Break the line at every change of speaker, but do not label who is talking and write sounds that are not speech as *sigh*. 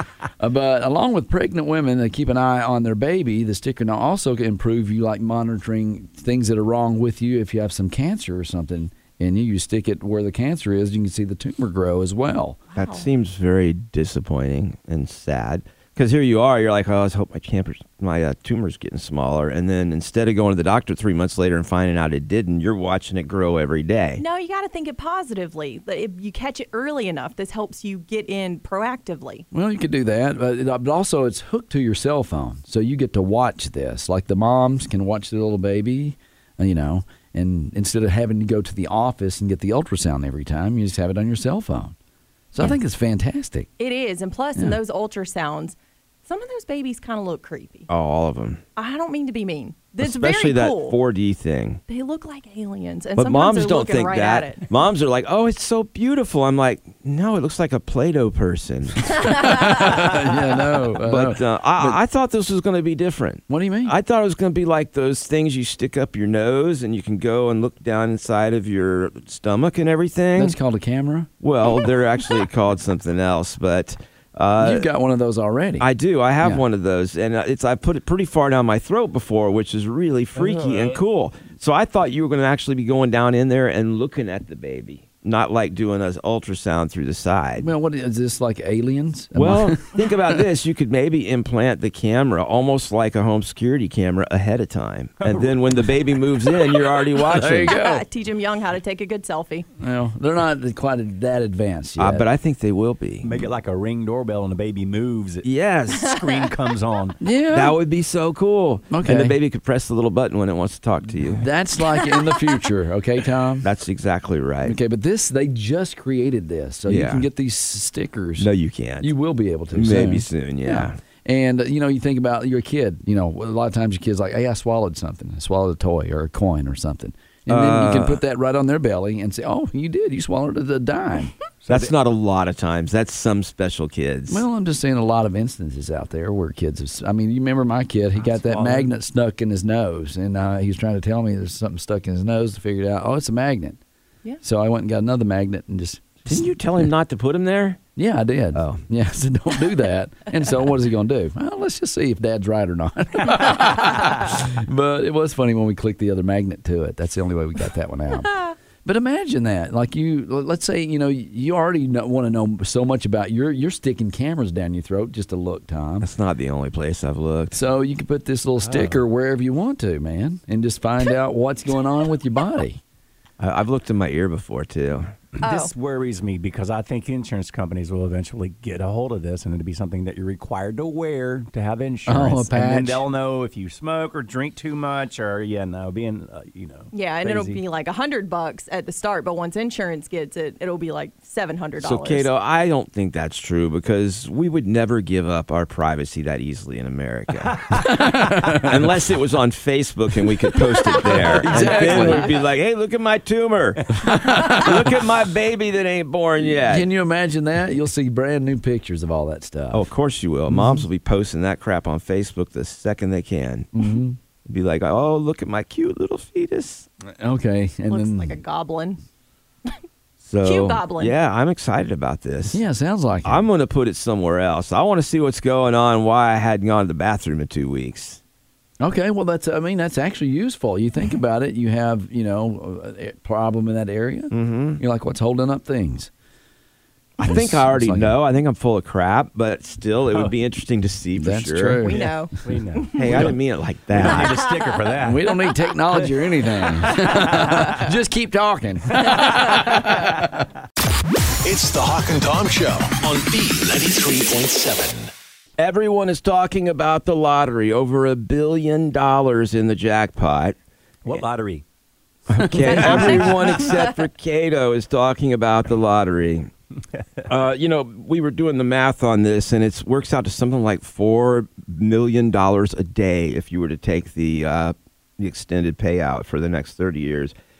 Uh, but along with pregnant women that keep an eye on their baby, the sticker now also can improve you like monitoring things that are wrong with you if you have some cancer or something. And you, you stick it where the cancer is, you can see the tumor grow as well.
That seems very disappointing and sad. Because here you are, you're like, oh, I just hope my camper's, my uh, tumor's getting smaller. And then instead of going to the doctor three months later and finding out it didn't, you're watching it grow every day.
no, you got to think it positively. But If you catch it early enough, this helps you get in proactively.
Well, you could do that, but, it, but also it's hooked to your cell phone, so you get to watch this. Like the moms can watch their little baby, uh, you know, and instead of having to go to the office and get the ultrasound every time, you just have it on your cell phone. So I think it's fantastic.
It is. And plus, in those ultrasounds, some of those babies kind of look creepy.
Oh, all of them.
I don't mean to be mean. It's
Especially
very
that
cool.
4D thing.
they look like aliens, and
But
sometimes
moms
they're
don't
looking
think
right
that.
at it. *laughs*
Moms are like, oh, it's so beautiful. I'm like, no, it looks like a Play
*laughs*
Doh person. *laughs*
yeah, no. uh,
but uh, I, I thought this was going to be different.
what do you mean?
I thought it was going to be like those things you stick up your nose and you can go and look down inside of your stomach and everything.
That's called a camera.
Well,
*laughs*
they're actually called something else, but uh,
You've got one of those already.
I do. I have
Yeah.
one of those, and uh, it's I put it pretty far down my throat before, which is really freaky and cool. So I thought you were going to actually be going down in there and looking at the baby, not like doing an ultrasound through the side.
well, what is this like aliens? Am I- *laughs*
Well, think about this. You could maybe implant the camera almost like a home security camera ahead of time. And then when the baby moves in, you're already
*laughs*
watching.
there you go.
Ah, Teach them young how to take a good selfie.
well, they're not quite that advanced yet.
Uh, but I think they will be.
Make it like a ring doorbell and the baby moves. It
Yes.
*laughs*
Screen comes on.
yeah,
That would be so cool.
Okay.
And the baby could press the little button when it wants to talk to you.
that's like in the future. Okay, Tom.
That's exactly right.
Okay, but this they just created this, so you
Yeah.
can get these stickers.
No, you can't.
you will be able to
Maybe soon, yeah.
And uh, you know, you think about your kid. You know, a lot of times your kid's like, "Hey, I swallowed something. I swallowed a toy or a coin or something." And then
Uh.
you can put that right on their belly and say, "Oh, you did. You swallowed a
*laughs*
dime."
That's not a lot of times. That's some special kids.
well, I'm just seeing a lot of instances out there where kids. Have, s- I mean, you remember my kid? He got that magnet stuck in his nose, and uh, he was trying to tell me there's something stuck in his nose. To figure it out, oh, it's a magnet.
Yeah.
So I went and got another magnet and just
didn't you tell him not to put him there?
Yeah, I did. *laughs*
Oh.
yeah. So don't do that. And so, what is he going to do? Well, let's just see if Dad's right or not. *laughs* but it was funny when we clicked the other magnet to it. That's the only way we got that one out. But imagine that, like you, let's say you know you already know, want to know so much about you're you're sticking cameras down your throat just to look, Tom.
That's not the only place I've looked.
So you can put this little sticker wherever you want to, man, and just find out what's going on with your body.
I- I've looked in my ear before too.
Oh.
oh.
This worries me because I think insurance companies will eventually get a hold of this, and it'll be something that you're required to wear to have insurance. And then
Oh, patch.
they'll know if you smoke or drink too much, or yeah, no, being uh, you know.
Yeah, and it'll
crazy.
be like a hundred bucks at the start, but once insurance gets it, it'll be like seven hundred
So,
dollars.
Cato, I don't think that's true because we would never give up our privacy that easily in America. Unless it was on Facebook and we could post it there. And
Exactly.
then we'd be like, hey, look at my tumor. look at my baby that ain't born yet.
Can you imagine that? You'll see brand new pictures of all that stuff.
oh, of course you will. Moms will be posting that crap on Facebook the second they can. Be like, oh, look at my cute little fetus.
okay, and
looks
then
like a goblin.
So,
Cute goblin.
Yeah, I'm excited about this.
yeah, sounds like it.
I'm going to put it somewhere else. I want to see what's going on, why I hadn't gone to the bathroom in two weeks.
Okay, well, that's I mean that's actually useful. You
*laughs*
think about it, you have you know a problem in that area. Mm-hmm. You're like, what's holding up things?
I
It's-
think I already
it's like-
know. I think I'm full of crap, but still, it would be interesting to see for
That's
sure.
true.
We know.
We know.
Hey, I didn't mean it like
*laughs*
that.
Need a sticker for that.
We don't need technology or
*laughs*
anything. Just keep talking.
It's the Hawk and Tom Show on B93.7.
Everyone is talking about the lottery, over a billion dollars in the jackpot.
What lottery?
Okay, everyone except for Cato is talking about
*laughs*
the lottery. Uh, you know, we were doing the math on this, and it works out to something like four million dollars a day if you were to take the uh, the extended payout for the next thirty years.